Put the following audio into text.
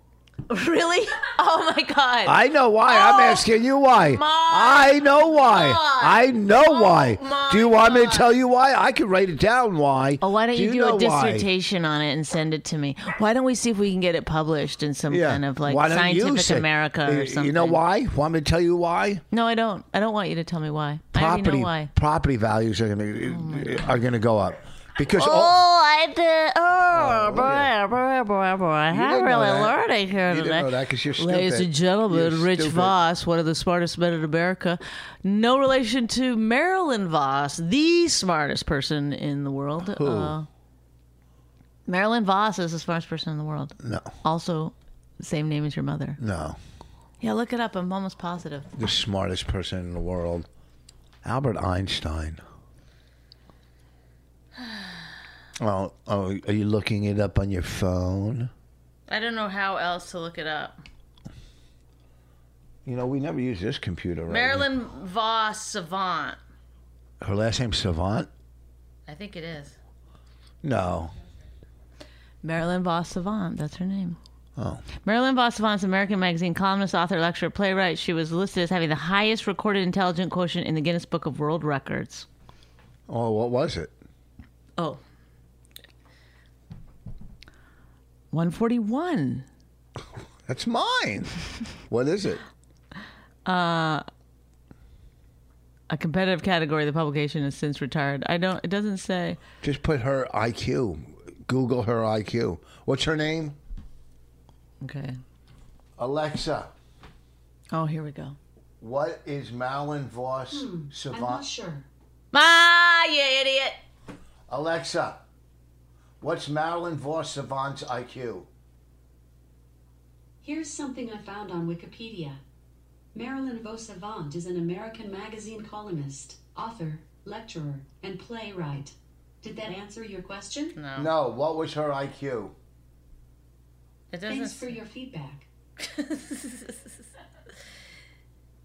Really? Oh my God. I know why. I'm Oh, asking you why. my I know why. God. Oh I know why. my Do you want me to tell you why? I could write it down why. Oh, why don't you, do know a why? dissertation on it and send it to me? Why don't we see if we can get it published in some kind of like Why don't you Scientific say- America You- or something? You know why? Want me to tell you why? No, I don't. I don't want you to tell me why. I Property already know why. property values are going to are going to go up because all, Oh, I did. Oh, boy, yeah. boy, boy, boy. I didn't know really that. learned it here You today. didn't know that 'cause you're Ladies stupid. and gentlemen, You're Rich stupid. Voss, one of the smartest men in America. No relation to Marilyn Voss, the smartest person in the world. Uh, Marilyn Voss is the smartest person in the world. no, Also, same name as your mother. no, Yeah, look it up. I'm almost positive. the smartest person in the world, Albert Einstein. Oh, oh, are you looking it up on your phone? I don't know how else to look it up. You know, we never use this computer, right? Marilyn Voss Savant. Her last name's Savant? I think it is. No. Marilyn Voss Savant. That's her name. Oh. Marilyn Voss Savant's American Magazine columnist, author, lecturer, playwright. She was listed as having the highest recorded intelligent quotient in the Guinness Book of World Records. Oh, what was it? Oh. 141. That's mine. what is it? A competitive category the publication has since retired. I don't, it doesn't say. Just put her IQ. Google her IQ. What's her name? Okay. Alexa. Oh, here we go. What is Malin Hmm, Voss Savant? sure. Ah, you idiot. Alexa. What's Marilyn Voss Savant's IQ? Here's something I found on Wikipedia. Marilyn Vosavant is an American magazine columnist, author, lecturer, and playwright. Did that answer your question? No, what was her IQ? It Thanks for your feedback.